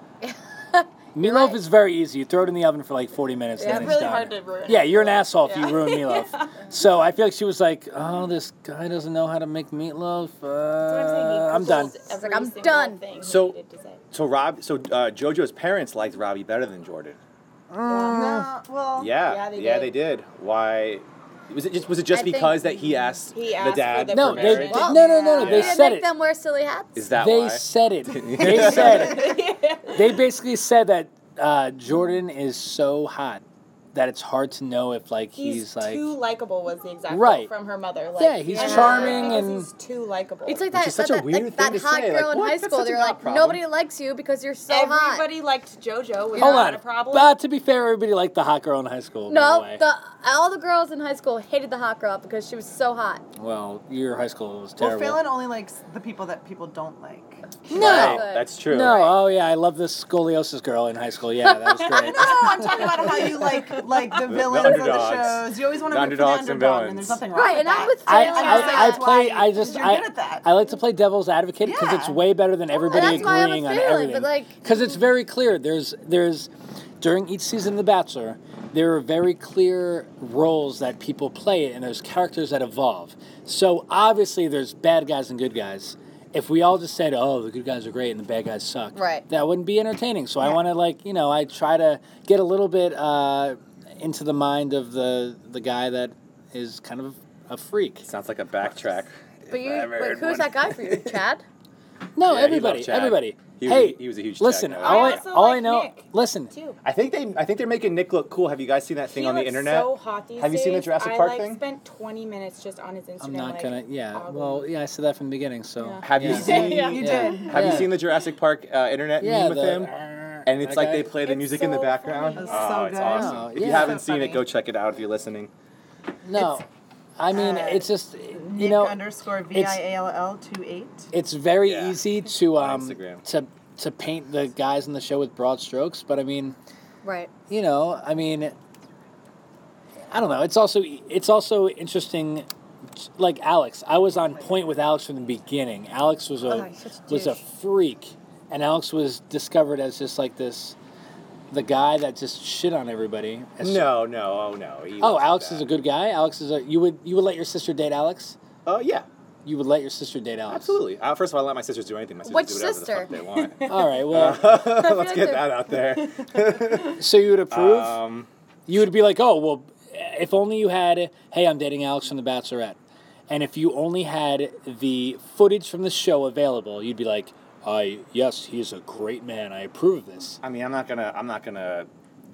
meatloaf right. is very easy. You throw it in the oven for like 40 minutes. Yeah, then it's it's really done. hard to ruin Yeah, you're an asshole if Yeah. you ruin meatloaf. So I feel like she was like, "Oh, this guy doesn't know how to make meatloaf." Uh, I'm done. It's like, I'm done. So- So Rob, so uh, JoJo's parents liked Robbie better than Jordan. No, Yeah, Oh, well. Yeah, they yeah, did. they did. Why? Was it just was it just I think- because that he asked, He asked the dad? for the No, they, for marriage? no, no, no, no. Yeah. They Did said make it. them wear silly hats? Is that they why? said it. They said it. They basically said that uh, Jordan is so hot that it's hard to know if like he's, He's, like too likable was the exact Right. quote from her mother. Like, Yeah, he's and her- charming because and- he's too likable. It's like Which that, is such that, a that- weird like thing that to hot say, girl like, in what? high That's school. such a They're God like, problem. nobody likes you because you're so hot. everybody liked JoJo. Was Hold not on. a problem. But to be fair, everybody liked the hot girl in high school. by No, the way. the, all the girls in high school hated the hot girl because she was so hot. well, your high school was Well, terrible. Phelan only likes the people that people don't like. Wow, no, Right. that's true. no. Oh yeah, I love this scoliosis girl in high school. Yeah, that was great. Oh, No, I'm talking about how you like like the villains of the underdogs. shows. You always want to The root for the underdogs and underdog, and, villains. there's nothing wrong Right, with and that. I'm with I, Taylor. I, I That's play. why I just. you're I, good at that. I like to play devil's advocate because it's Yeah. way better than everybody that's why I'm a agreeing on fan, but, everything. like- because it's very clear. There's there's during each season of The Bachelor, there are very clear roles that people play, and there's characters that evolve. So obviously, there's bad guys and good guys. If we all just said, "Oh, the good guys are great and the bad guys suck," Right. That wouldn't be entertaining. So I want to like you know I try to get a little bit uh, into the mind of the the guy that is kind of a freak. Sounds like a backtrack. But you, If I ever wait, heard one. who's that guy for you, Chad? No, Yeah, he loved everybody, Chad. everybody. He hey, was, he was a huge. Listen, Tech guy. all I I, also all I like know. Nick, Listen, too. I think they. I think they're making Nick look cool. Have you guys seen that thing He on the looks internet? So hot these Have you seen the days. Jurassic I, Park like, thing? Spent 20 minutes just on his Instagram. I'm not like, gonna. Yeah. ogling. Well, yeah, I said that from the beginning. So Yeah. Have you Yeah. seen? Yeah, you Yeah. did. Have you Yeah. seen the Jurassic Park uh, internet yeah, meme with the- him? And it's that like guy. they play the It's music in the so background. funny. It's oh, so it's good. awesome. Wow, If you yeah. haven't So seen it, funny. go check it out if you're listening. No, I mean uh, it's just you Nick know underscore V it's- I A L L 2 8. it's very Yeah. easy to On um Instagram. to to paint the guys in the show with broad strokes, but I mean Right. you know I mean I don't know. It's also it's also interesting. Like Alex, I was on point with Alex from the beginning. Alex was a Oh, he's such a was a douche. freak, and Alex was discovered as just like this, the guy that just shit on everybody. As- No, no, oh no. he Oh, wasn't Alex that. is a good guy. Alex is a you would you would let your sister date Alex. Oh yeah, You would let your sister date Alex. absolutely. Uh, first of all, I let my sisters do anything. My sisters Which do whatever sister? the fuck they want. All right. Well, Let's like get they're- that out there. so you would approve. Um, you would be like, oh well, if only you had. Hey, I'm dating Alex from The Bachelorette, and if you only had the footage from the show available, you'd be like, I yes, he is a great man. I approve of this. I mean, I'm not gonna, I'm not gonna,